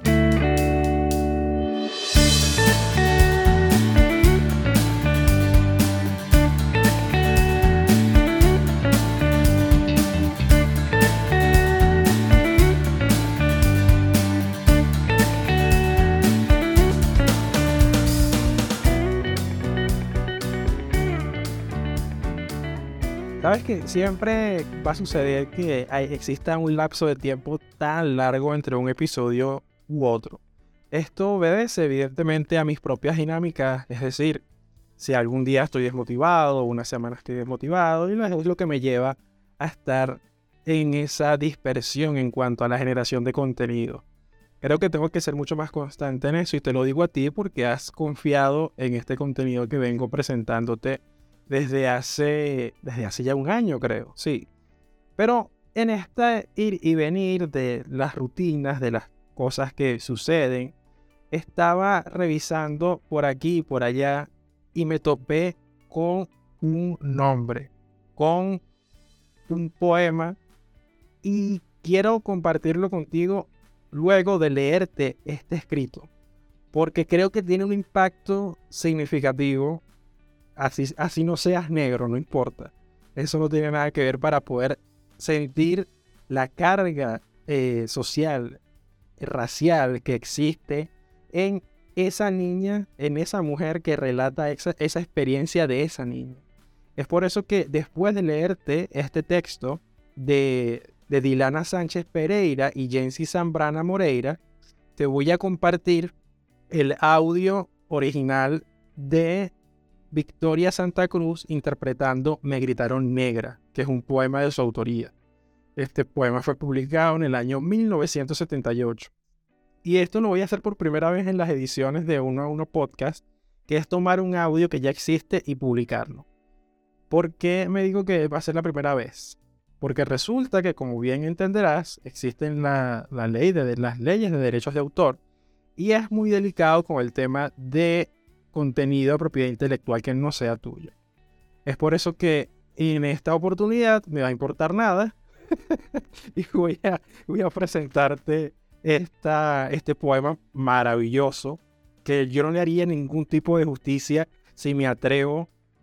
Sabes que siempre va a suceder que hay- exista un lapso de tiempo tan largo entre un episodio u otro. Esto obedece evidentemente a mis propias dinámicas, es decir, si algún día estoy desmotivado, una semana estoy desmotivado, y lo- es lo que me lleva a estar en esa dispersión en cuanto a la generación de contenido. Creo que tengo que ser mucho más constante en eso y te lo digo a ti porque has confiado en este contenido que vengo presentándote desde hace, desde hace ya un año, creo, sí. Pero en este ir y venir de las rutinas, de las cosas que suceden, estaba revisando por aquí y por allá y me topé con un nombre, con un poema y quiero compartirlo contigo luego de leerte este escrito, porque creo que tiene un impacto significativo así, así no seas negro, no importa. Eso no tiene nada que ver para poder sentir la carga eh, social, racial que existe en esa niña, en esa mujer que relata esa, esa experiencia de esa niña. Es por eso que después de leerte este texto de, de Dilana Sánchez Pereira y Jensi Zambrana Moreira, te voy a compartir el audio original de Victoria Santa Cruz interpretando Me gritaron negra, que es un poema de su autoría. Este poema fue publicado en el año 1978. Y esto lo voy a hacer por primera vez en las ediciones de Uno a Uno Podcast, que es tomar un audio que ya existe y publicarlo. ¿Por qué me digo que va a ser la primera vez? Porque resulta que, como bien entenderás, existen la, la ley de, las leyes de derechos de autor y es muy delicado con el tema de contenido de propiedad intelectual que no sea tuyo. Es por eso que en esta oportunidad me va a importar nada y voy a, voy a presentarte esta, este poema maravilloso que yo no le haría ningún tipo de justicia si me atrevo